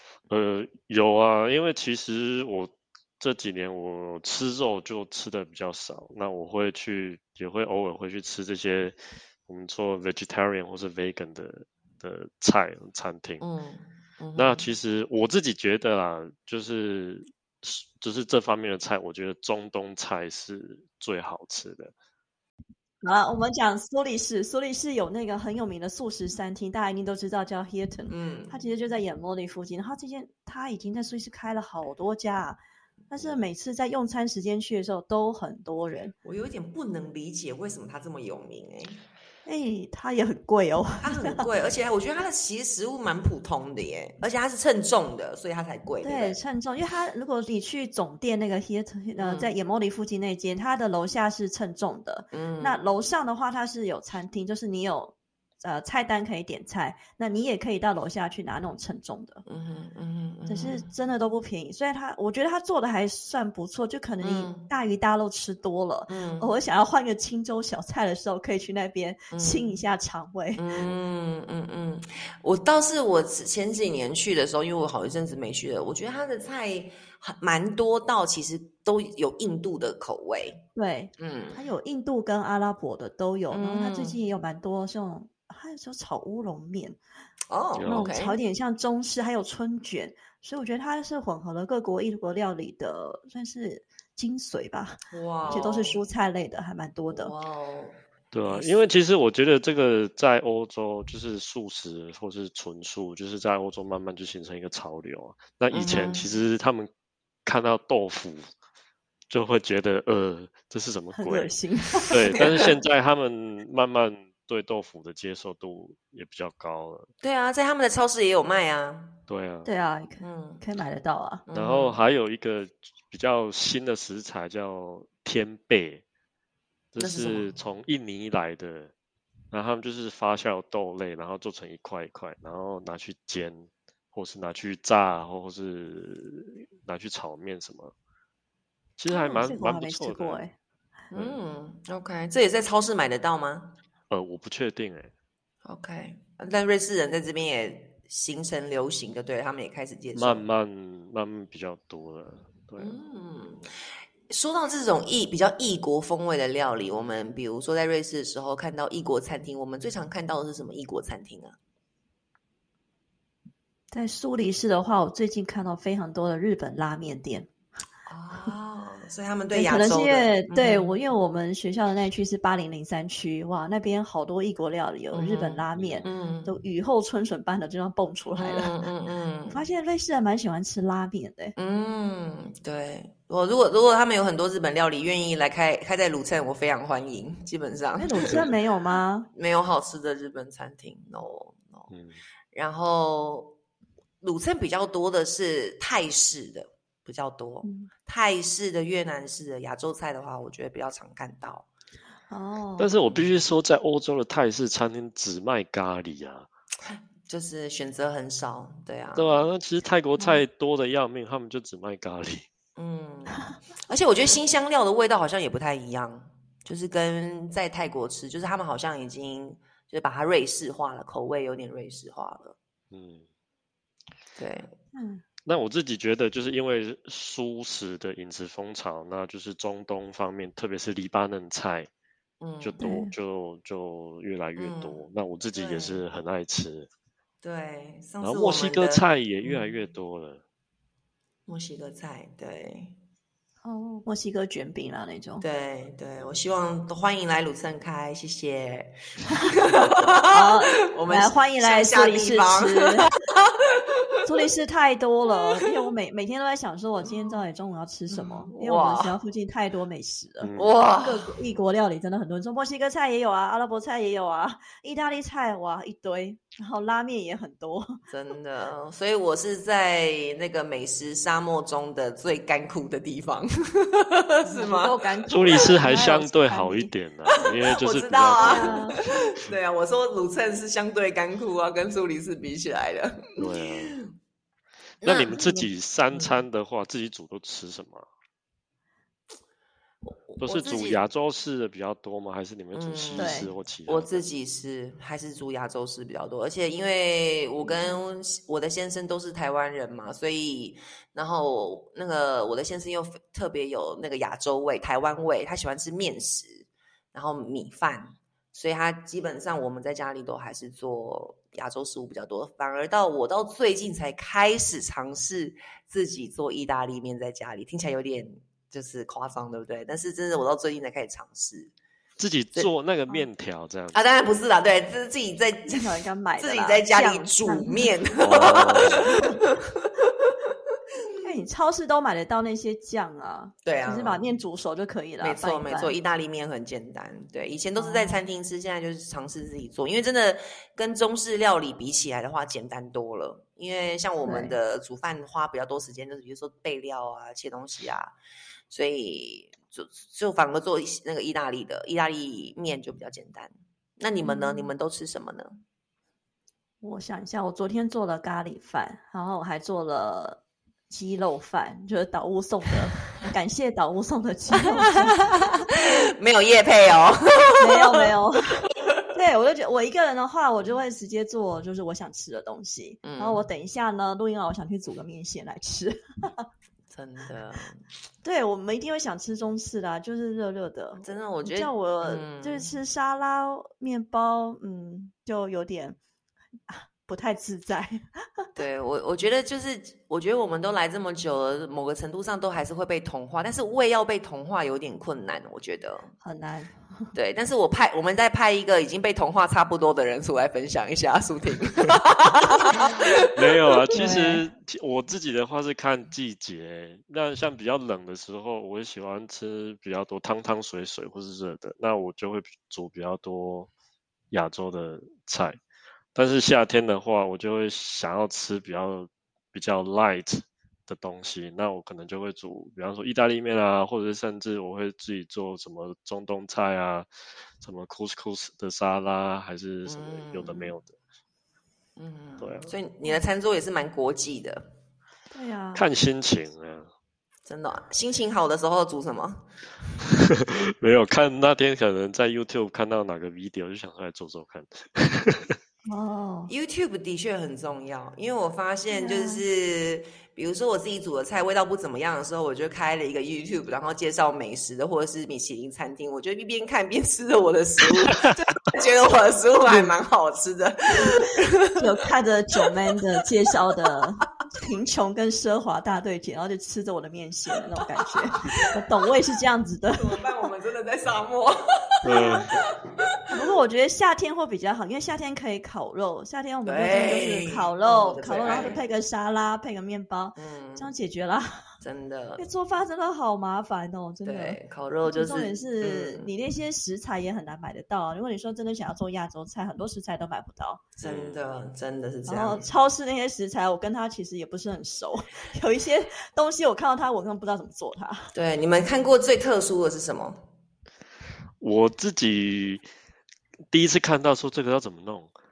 呃，有啊，因为其实我这几年我吃肉就吃的比较少，那我会去，也会偶尔会去吃这些我们做 vegetarian 或是 vegan 的的菜餐厅。嗯，嗯那哼其实我自己觉得啦，就是是就是这方面的菜，我觉得中东菜是最好吃的。好啊了，我们讲苏黎世，苏黎世有那个很有名的素食餐厅，大家一定都知道叫 Hilton，嗯它其实就在眼莫里附近。然后这间它已经在苏黎世开了好多家，但是每次在用餐时间去的时候都很多人。我有一点不能理解为什么它这么有名哎、哎，它也很贵哦。它很贵，而且我觉得它的其实食物蛮普通的耶，而且它是称重的，所以它才贵。对不对，对，称重，因为它如果你去总店那个 Hilton，呃，嗯在眼莫里附近那间，它的楼下是称重的，嗯那楼上的话它是有餐厅，就是你有呃菜单可以点菜，那你也可以到楼下去拿那种称重的。嗯哼嗯哼，只是嗯哼真的都不便宜，虽然它我觉得它做的还算不错，就可能嗯你大鱼大肉吃多了，嗯偶尔想要换个清粥小菜的时候，可以去那边清一下肠胃。嗯嗯嗯，我倒是我前几年去的时候，因为我好一阵子没去了，我觉得它的菜还蛮多道，其实都有印度的口味。对，嗯它有印度跟阿拉伯的都有，然后它最嗯近也有蛮多这种还有时候炒乌龙面，哦有那种，OK，炒点像中式，还有春卷，所以我觉得它是混合了各国异国料理的，算是精髓吧，哇，而且都是蔬菜类的，还蛮多的。哦哇哦，对啊，也因为其实我觉得这个在欧洲就是素食或是纯素，就是在欧洲慢慢就形成一个潮流啊。那以嗯哼前其实他们看到豆腐就会觉得呃这是什么很鬼恶，心， 对。但是现在他们慢慢对豆腐的接受度也比较高了，对啊，在他们的超市也有卖啊，对啊。对啊，可嗯，可以买得到啊。然后嗯还有一个比较新的食材叫天贝，这那是什么是从印尼来的，然后他们就是发酵豆类，然后做成一块一块，然后拿去煎，或是拿去炸，或是拿去炒面什么，其实还哦蛮这个我蛮还不没错吃过的欸哎、。嗯，OK，这也在超市买得到吗呃，我不确定哎、 ？OK，但呃瑞士人在这边也形成流行的，对他们也开始接受，慢哦慢慢慢比较多了，对啊。嗯，说到这种异比较异国风味的料理，我们比如说在瑞士的时候看到异国餐厅，我们最常看到的是什么异国餐厅啊？在苏黎世的话，我最近看到非常多的日本拉面店，哦，所以他们对可亚能是洲因的为、对嗯我，因为我们学校的那一区是八零零三区，哇，那边好多异国料理，有日本嗯拉面，嗯都雨后春笋般的就这样蹦出来了。嗯嗯我嗯发现瑞士人蛮喜欢吃拉 面的欸、嗯，对我如果如果他们有很多日本料理愿意来开开在鲁城，我非常欢迎。基本上哎，鲁真的没 有吗？没有好吃的日本餐厅，no no。哦嗯，然后鲁城比较多的是泰式的比较多，嗯，泰式的、越南式的、亚洲菜的话，我觉得比较常看到。哦，但是我必须说，在欧洲的泰式餐厅只卖咖喱啊。就是选择很少，对啊，对啊，那其实泰国菜多的要命，他们就只卖咖喱。嗯，而且我觉得新香料的味道好像也不太一样，就是跟在泰国吃，就是他们好像已经就是把它瑞士化了，口味有点瑞士化了，嗯，对，嗯，那我自己觉得，就是因为素食的饮食风潮，那就是中东方面，特别是黎巴嫩菜，嗯，就多、就就越来越多。那我自己也对是很爱吃，对，上然后次墨我西们哥的菜也越来嗯越多了。墨西哥菜，对哦，墨西哥卷饼啦那种。对对，我希望都欢迎来鲁森开，谢谢，好，我们哦来欢迎来苏乡下黎世地方吃。 苏黎世太多了，因为我每每天都在想说，我今天到底中午要吃什么？嗯因为我们哇学校附近太多美食呃了，嗯 哇，各国异国料理真的很多。你说墨西哥菜也有啊，阿拉伯菜也有啊，意大利菜哇一堆，然后拉面也很 多。真的，所以我是在那个美食沙漠中的最干枯的地方， 是不够吗？干净苏黎世还哪有相对餐好一 厅。点呢、因 为就我是知比道较啊对啊对啊，我说鲁沁是相对干枯啊，跟苏黎世比起来的。多对 啊。那你们自己三嗯餐的话，自己煮都吃什么啊？都我是自煮己亚洲式的比较多吗？还是你们煮西嗯式对或其他的？我自己是还是煮亚洲式比较多，而且因为我跟我的先生都是台湾人嘛，所以然后那个我的先生又非特别有那个亚洲味、台湾味，他喜欢吃面食，然后米饭，所以他基本上我们在家里都还是做亚洲食物比较多，反而到我到最近才开始尝试自己做意大利面在家里，听起来有点就是夸张，对不对？但是真的我到最近才开始尝试。自己对做那个面条这样子啊，当然不是啦，对，这是自己在自正常应该买的啦己在家里酱煮酱面， 哦哎，你超市都买得到那些酱啊，对只啊，是把面煮熟就可以了。没拌错一哦没拌错，意大利面很简单，对，以前都是在餐厅吃，现在就是尝试自己做，因为真的跟中式料理比起来的话，简单多了。因为像我们对的煮饭花比较多时间，就是比如说备料啊、切东西啊，所以就就反而做那个意大利的意大利面就比较简单。那你们呢？你嗯们都吃什么呢？ 我想一下，我昨天做了咖喱饭，然后我还做了鸡肉饭，就是导物送 的，感谢导物送的鸡肉饭。没有叶配哦。 没有没有，对我就觉得我一个人的话，我就会直接做就是嗯我想吃的东西，然后我等一下呢，录音完我想去煮个面线来吃。真的， 对我们一定会想吃中式的啊，就是热热的。真的，我你觉得叫我就是嗯吃沙拉、面包，嗯，就有点啊不太自在。 对我，我觉得就是，我觉得我们都来这么久了，某个程度上都还是会被同化，但是胃要被同化有点困难，我觉 得。很难。对，但是我派我们再派一个已经被同化差不多的人出来分享一下苏婷。 没有啊，其对实其我自己的话是看季节。那像比较冷的时候，我喜欢吃比较多汤汤水水或是热的，那我就会煮比较多亚洲的菜。但是夏天的话，我就会想要吃比较比较 light 的东西，那我可能就会煮，比方说意大利面啊，或者是甚至我会自己做什么中东菜啊，什么 couscous 的沙拉，还是什么有的没有的，嗯， 对啊所以你的餐桌也是蛮国际的，对呀、看心情啊。真的啊、心情好的时候煮什么？没有看那天可能在 YouTube 看到哪个 video 就想出来做做看。哦， YouTube 的确很重要，因为我发现就对啊是，比如说我自己煮的菜味道不怎么样的时候，我就开了一个 YouTube，然后介绍美食的或者是米其林餐厅，我就一边看边吃着我的食物，就觉得我的食物还蛮好吃 的。有看着九妹的介绍的贫穷跟奢华大对决，然后就吃着我的面线的那种感觉。 我懂，我也是这样子的。怎么办？我们真的在沙漠。嗯，不过我觉得夏天会比较好，因为夏天可以烤肉，夏天我们就真的就对是烤哦我肉，的烤最肉然后爱就配个沙拉，配个面包，嗯这，样解决啦。 真的因为，做饭真的好麻烦哦，真的。对，烤肉就是重点是、嗯你那些食材也很难买得到啊、如果你说真的想要做亚洲菜，很多食材都买不到。真的，真的是这然后样。超市那些食材，我跟他其实也不是很熟， 有一些东西我看到他，我根本不知道怎么做它。对，你们看过最特殊的是什么？我自己第一次看到说这个要怎么弄，